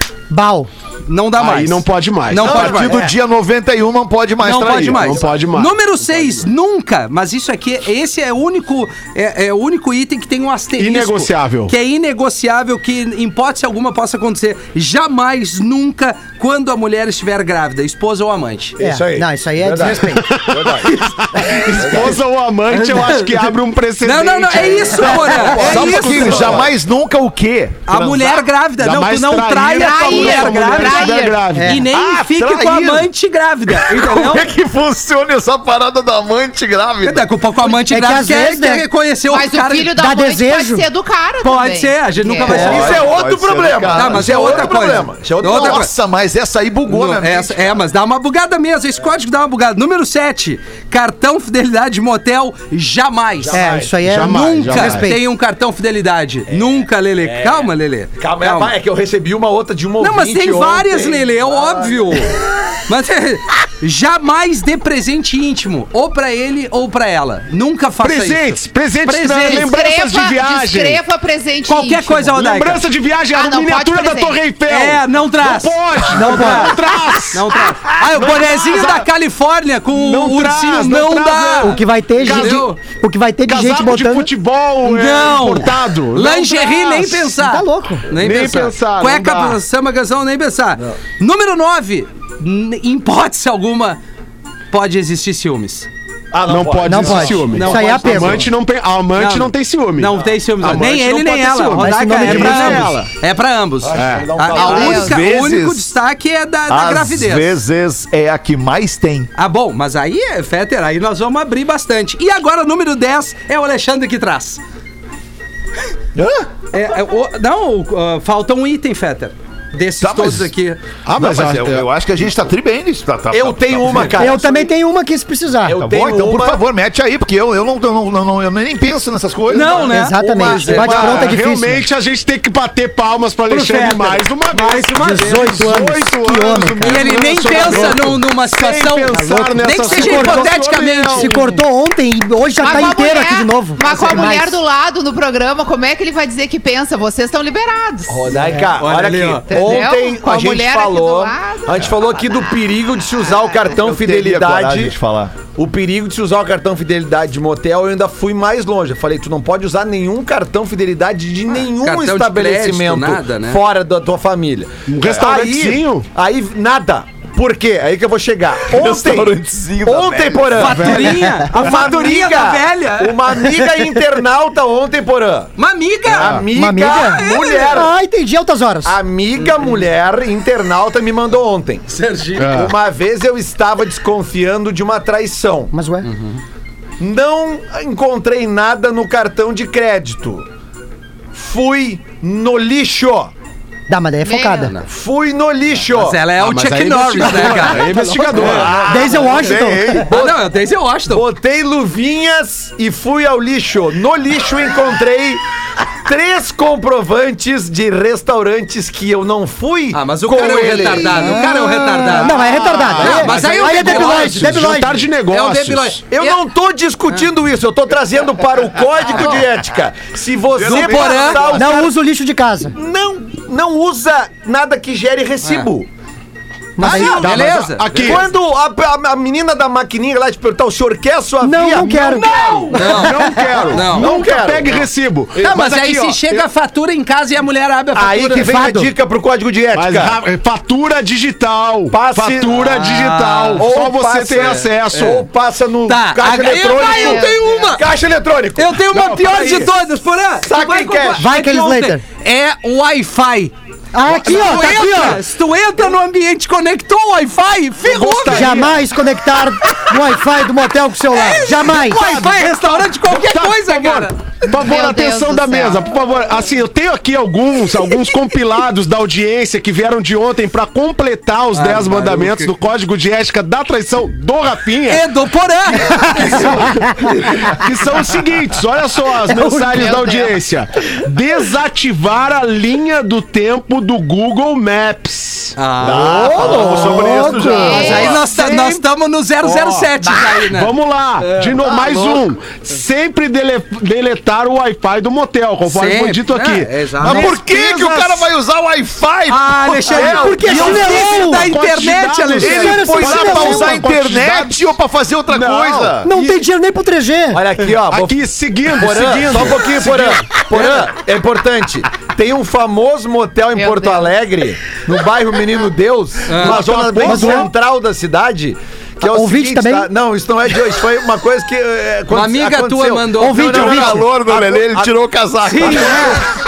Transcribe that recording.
Bal. não dá Tá. Aí mais. não pode mais. Não A pode partir mais. do É. dia 91 não pode mais Não trair. pode mais. não pode mais. Número 6, nunca. Mas isso aqui, esse é o único, é, é o único item que tem um asterisco. Inegociável. Que é inegociável, que em hipótese alguma possa acontecer. Jamais, nunca, quando a mulher estiver grávida, esposa ou amante. É, Isso aí. Não, isso aí é Verdade. desrespeito. Esposa ou amante, eu acho que abre um precedente. Não, não, não, é isso, Porã. É Só um isso. pouquinho, jamais nunca o quê? A mulher grávida, não, tu Jamais não trair trai a essa tua Trair, mulher mulher É. grávida. estiver trair. grávida. E nem Ah, fique com a trair. amante grávida, entendeu? Como é que funciona essa parada da amante grávida? É que o com a amante É que grávida às quer, vezes, quer né? reconhecer Mas o cara. filho da dá mãe desejo? pode ser do cara Pode também. ser, a gente nunca vai É. saber. Isso é outro problema. Tá, mas Isso é outra coisa. Isso é outra Outra Nossa, mas essa aí bugou, No- né? essa- é, mas dá uma bugada mesmo. Esse código dá uma bugada. Número 7. Cartão fidelidade motel jamais. É, isso aí é Jamais, nunca. Nunca Respeito. tem um cartão fidelidade. Nunca, Lele. Calma, Lele. Calma, é, vai, é que eu recebi uma outra de um Não, mas tem ouvinte várias, ontem. Lele, é óbvio. Mas é, jamais dê presente íntimo. Ou pra ele ou pra ela. Nunca faça Presentes, isso. presentes, Presentes. tra- lembranças de Descreva- viagem. Descreva presente Qualquer íntimo. coisa, Rodaica. Lembrança de viagem, Ah, a não, miniatura pode da Torre presente. Eiffel. É, não traz. Não pode. Não traz. traz. Não traz. Ah, o bonezinho da Califórnia com Não o ursinho traz, um não não, traz, dá. é. O que vai ter gente. Entendeu? O que vai ter de gente Casaco de botando. futebol é, Não. importado. Não Lingerie, traz. nem pensar. Tá louco. Nem, Nem pensar. pensar, não Cueca, dá. samba, canção, nem pensar. Número 9. Em hipótese alguma, pode existir ciúmes. Ah, Não pode Não existir pode. ciúme. Isso aí é apego. Amante não, pe- a amante não, tem ciúme. Não tem ciúmes. Amante nem não ele, nem pode ter ela. ciúme. Rodaica, Mas esse nome é, de pra música é ambos. é pra ambos. A- a Às única- um vezes- o único destaque é da, da Às gravidez. vezes é a que mais tem. Ah, bom, mas aí, é, Fetter, aí nós vamos abrir bastante. E agora, número 10 é o Alexandre que traz. Hã? não, o- ah, falta um item, Fetter. Desses Tá, mas- todos aqui. Ah, mas, Não, a- eu, eu acho que a gente tá tri bem nisso. Tá, tá- Eu tá- tenho tá- uma, cara. Eu também tenho uma aqui se precisar. Eu Tá tenho bom, então, uma- por favor, mete aí, porque eu, eu, não, eu, não, não- não- eu nem penso nessas coisas. Não, né? Exatamente. Uma- Bate Ah, pronto é difícil. Realmente a gente tem que bater palmas pra Alexandre Fetter. mais uma vez. Mais uma 18 anos. Que homem, o cara. E ele mesmo nem ano, pensa sobrou. num- numa situação. pensar Tá louco. nem nessa que seja situação. hipoteticamente. Se cortou ontem e hoje já Mas tá com a inteiro mulher- aqui de novo. Mas com a é Demais. mulher do lado no programa, como é que ele vai dizer que pensa? Vocês estão liberados. Rodaica, olha olha ali, ó. Entendeu? aqui. Ontem Com a a gente mulher aqui falou. Ah, do lado. É. A gente falou aqui do perigo de se usar o cartão Eu teria coragem fidelidade. de falar. O perigo de se usar o cartão fidelidade de motel, eu ainda fui mais longe. Eu falei, tu não pode usar nenhum cartão fidelidade Ah, de nenhum cartão de estabelecimento crédito, nada, né? fora da tua família. Um restaurantezinho? Aí, aí nada. Por quê? Aí que eu vou chegar. Ontem, Restaurantezinho da ontem velha. porã. Faturinha? A Uma amiga faturinha da velha? Uma amiga internauta ontem, porã. Uma amiga! Ah, Amiga, Uma amiga? mulher. Ah, entendi altas horas. Amiga mulher internauta me mandou ontem. Serginho. Uma vez eu estava desconfiando de uma traição. Mas ué. Uhum. Não encontrei nada no cartão de crédito. Fui no lixo. Dá, mas daí é Meu. focada. Fui no lixo. Mas ela é o mas Chuck aí Norris, né, cara? Tá É investigador. é Desde né? Washington. Ah, não, eu tenho Washington. Botei luvinhas e fui ao lixo. No lixo encontrei três comprovantes de restaurantes que eu não fui. Ah, mas o com cara é um ele. retardado. O cara é um retardado. Não, é retardado. Ah, Aí- mas aí eu aí é tenho debilóide, negócios, debilóide. Jantar de É o negócios. Debilóide. Eu É- não tô discutindo isso, eu tô trazendo para o código de ética. Se você Não, porã. passar o Não usa o lixo de casa. não, não usa nada que gere É. recibo. Mas aí, não, Ah. beleza. Aqui. Quando a, a- a menina da maquininha lá te perguntar, o senhor quer a sua Não, via? não quero. Não, Não, Não quero. Não. Nunca Não quero. pegue recibo. Tá, mas, aí aqui, se ó, chega a fatura em casa e a mulher abre a fatura. Aí que vem Fado. a dica pro código de ética. Mas ra- fatura digital. Passe- Fatura Ah. digital. Só você passa- tem acesso. Ou passa no Tá, caixa agora- eletrônico. Ah, eu tenho uma! Caixa eletrônico. Eu tenho uma Não, pior peraí. de todas, porã. Saca Tu vai em comprar- cash. Vai que eles ontem. later. É Wi-Fi. Ah, aqui, ó, tu tá aqui, entra, ó. Se tu entra no ambiente e conectou o Wi-Fi, ferrou, velho. Jamais conectar o Wi-Fi do motel com o É celular. Jamais. Wi-Fi, restaurante, qualquer Tá, coisa, por favor. é, cara. Por favor, Meu atenção Deus do da céu. mesa, por favor. Assim, eu tenho aqui alguns, alguns compilados da audiência que vieram de ontem pra completar os 10 Maruca. mandamentos do Código de Ética da Traição do Rafinha, É do porã. que são os seguintes. Olha só as mensagens Meu da Deus. audiência. Desativar a linha do tempo do Google Maps. Ah, falamos sobre isso já. Mas aí nós estamos no 007 aí, né? Vamos lá, de novo, mais um. Sempre dele- deletar o Wi-Fi do motel, conforme foi Sempre, dito né? aqui. É, exato. Mas Por que, que o cara vai usar o Wi-Fi? Ah, É, Alexandre, porque e o chinelou. vício da Quantidade, tá internet, Alexandre. Ele Alexandre. Sério, foi você lá não pra viu usar a a quantidade? internet ou pra fazer outra Não. coisa? Não tem dinheiro nem pro 3G. Olha aqui, ó. vou Aqui, seguindo, Porã, seguindo. só um pouquinho, Porã. Porã, é importante. Tem um famoso motel em Meu Porto Deus. Alegre, no bairro Menino Deus, numa zona bem Mas, ó, central da cidade. Que é o Ouvinte seguinte, também? tá? Não, isso não é de hoje. Foi uma coisa que. É, Uma amiga tua mandou. Ouvinte, Não, não, ouvinte. calor do Lelê, ele tirou o casaco. Sim,